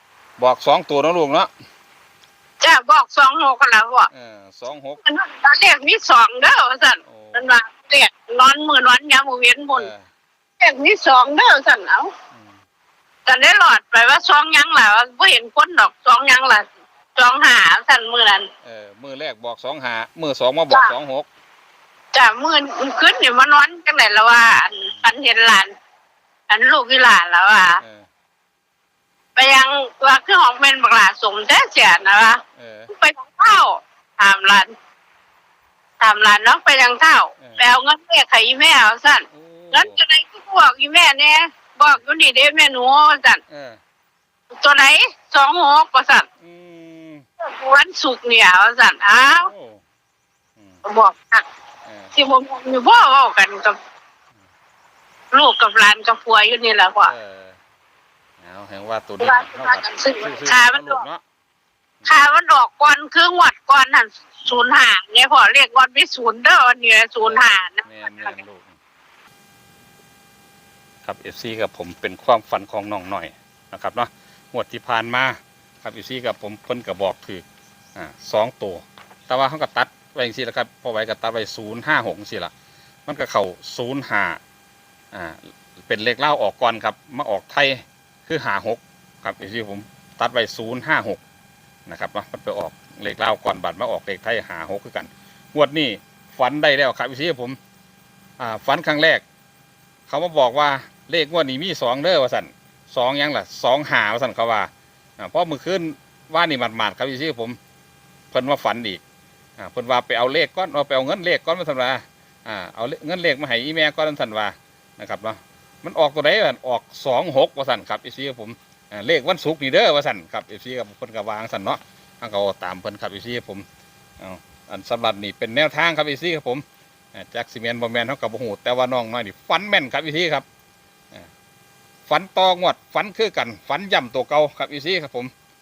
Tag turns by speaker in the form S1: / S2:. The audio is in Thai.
S1: บอกสองตัวเนาะลูกเนาะ
S2: จ้ะบอกสองหกกันแล้วว่า
S1: เออสองหก
S2: ตอนเลขมีสองเด้อสั่น
S1: โอ้
S2: มันว่าเลขนอนมือนอนยามมือเวียนบน
S1: เออ
S2: เลขมีสองเด้อสั่นเอา
S1: อืม
S2: แต่ได้หลอดไปว่าสองหยังล่ะว่าเห็นคนดอกสองหยังล่ะสองหาสั่นมือนั้น
S1: เออมือแรกบอกสองหามือสองมาบอก
S2: จ้ะ
S1: สองหก
S2: จ้ะมือขึ้นอยู่มานอนจังไหนแล้วว่าอันอันเห็นหลาน อันลูกที่หลานแล้วว่า
S1: เออ
S2: ไปยังว่าคือของเป็นบักหลาสมแท้เสียนะว่า
S1: เออ
S2: ไปทางเท้าถามหลานถามหลานเนาะไปทางเท้า
S1: เออ
S2: ไปเอาเงินแม่ไขแม่เอาสั่น
S1: โอ้
S2: งั้นจะไหนก็บอกอีแม่เนี่ยบอกอยู่นี่เด้แม่หนูว่าสั่น
S1: เออ
S2: ตัวไหนสองหกว่าสั่น
S1: อืม
S2: วันศุกร์เนี่ยว่าสั่นอ้าว
S1: โอ้อืม
S2: บอกหัก
S1: เออ
S2: ที่ผมอยู่พ่อเว้ากันกับ ลูกกับหลานกับผัวอยู่นี่แหละพ่อ
S1: เออเอาแห่งว่าตัวนี้
S2: ว่า
S1: เท่า
S2: ว่า
S1: กับ
S2: กันซื้อ
S1: ซื้อ
S2: ขา
S1: ๆ
S2: มัน
S1: ลู
S2: อกอก
S1: เนาะ
S2: ขามันออกก่อนคือหวัดก่อนหันศูนย์หาเนี่ยพ่อเรียกก่อนไปศูนย์เด้อเนี่ยศูนย์หานะ
S1: แม่นแม่นลูก ครับเอฟซีกับผมเป็นความฝันของน้องหน่อยนะครับเนาะงวดที่ผ่านมาครับเอฟซีกับผมเพิ่นก็บอกคืออ่าสองตัว แต่ว่าเขาก็ตัดไว้อย่างซี่แหละครับพอไว้ก็ตัดไว้ศูนย์ห้าหกสิละมันก็เข้าศูนย์ห้าอ่าเป็นเลขเล่าออกก่อนครับมาออกไทยคือหาหกครับเอฟซีผมตัดไว้ศูนย์ห้าหกนะครับเนาะมันไปออกเลขเล่าก่อนบัตรมาออกเลขไทยหาหกคือกันงวดนี้ฝันได้แล้วครับพี่ผมอ่าฝันครั้งแรก เขามาบอกว่า เลขงวดนี้มีสองเด้อว่าสันสองยังล่ะสองหาว่าสันเขาว่าเพราะมือขึ้นว่านี่หมาดๆครับพี่ผมเพิ่นว่าฝันอีกเพิ่นว่าไปเอาเลขก้อนเอาไปเอาเงินเลขก้อนมาสันว่าเอาเงินเลขมาให้อีแม่ก้อนสันว่านะครับเนาะมันออกตัวไหนออกสองหกว่าสันครับพี่ผมอ่าเลขวันศุกร์นี่เด้อว่าสันครับเอฟซีกับเพิ่นก็วางสันเนาะทางก็เอาตามเพิ่นครับเอฟซีผมอาอันสำหรับนี่เป็นแนวทางครับเอฟซีครับผมอ่าจากซีเมนต์บอมแมนเท่ากับบ่ฮู้แต่ว่าน้องน้อยนี่ฟันแม่นครับเอฟซีครับ ฝันตองวดฝันคือกันฝันย่ำตัวเก่าครับอีซี่ครับผม